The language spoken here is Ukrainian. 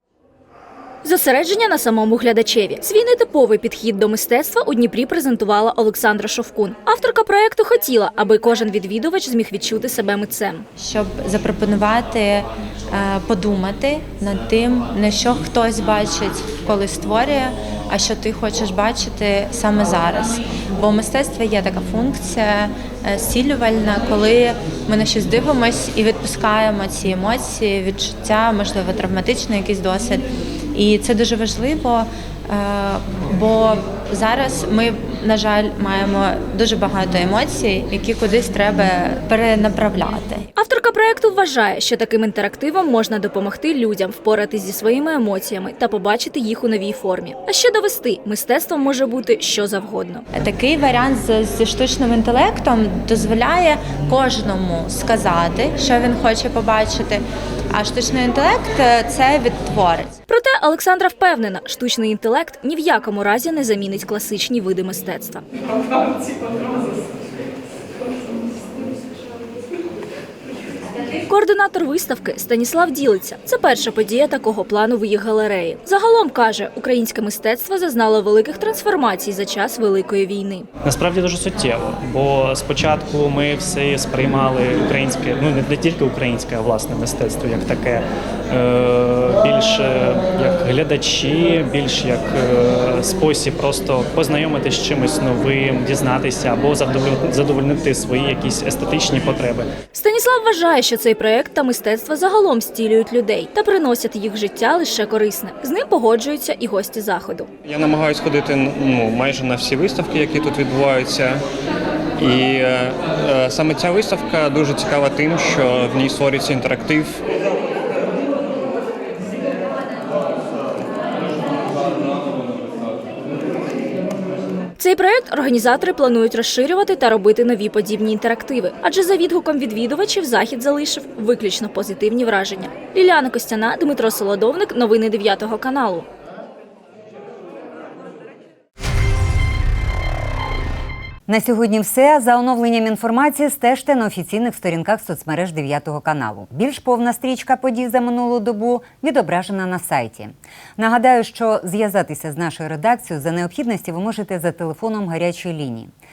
Зосередження на самому глядачеві. Свій нетиповий підхід до мистецтва у Дніпрі презентувала Олександра Шовкун. Авторка проекту хотіла, аби кожен відвідувач зміг відчути себе митцем. щоб запропонувати е, подумати над тим, не що хтось бачить, коли створює, а що ти хочеш бачити саме зараз. Бо в мистецтві є така функція е, зцілювальна, коли ми на щось дивимось і відпускаємо ці емоції, відчуття, можливо, травматичний якийсь досвід. І це дуже важливо, е, бо зараз ми, на жаль, маємо дуже багато емоцій, які кудись треба перенаправляти. Авторка проекту вважає, що таким інтерактивом можна допомогти людям впоратись зі своїми емоціями та побачити їх у новій формі. А ще довести мистецтвом може бути що завгодно. Такий варіант з- зі штучним інтелектом дозволяє кожному сказати, що він хоче побачити. А штучний інтелект е, це відтворець. Проте Олександра впевнена, штучний інтелект ні в якому разі не замінить класичні види мистецтва мистецтва. Координатор виставки Станіслав Ділиця. Це перша подія такого плану в їх галереї. Загалом каже, українське мистецтво зазнало великих трансформацій за час великої війни. Насправді дуже суттєво, бо спочатку ми всі сприймали українське, ну не- тільки українське, а власне мистецтво як таке е, більше як глядачі, більш як е, спосіб просто познайомитися з чимось новим, дізнатися або задоволь- задовольнити свої якісь естетичні потреби. Станіслав вважає, що цей проект та мистецтво загалом стілюють людей та приносять їх життя лише корисне. З ним погоджуються і гості заходу. Я намагаюся ходити ну, майже на всі виставки, які тут відбуваються. І е, е, саме ця виставка дуже цікава тим, що в ній створюється інтерактив. Цей проект організатори планують розширювати та робити нові подібні інтерактиви. Адже за відгуком відвідувачів захід залишив виключно позитивні враження. Ліляна Костяна, Дмитро Солодовник, новини 9 каналу. На сьогодні все. За оновленням інформації стежте на офіційних сторінках соцмереж 9 каналу. Більш повна стрічка подій за минулу добу відображена на сайті. Нагадаю, що зв'язатися з нашою редакцією за необхідності ви можете за телефоном гарячої лінії.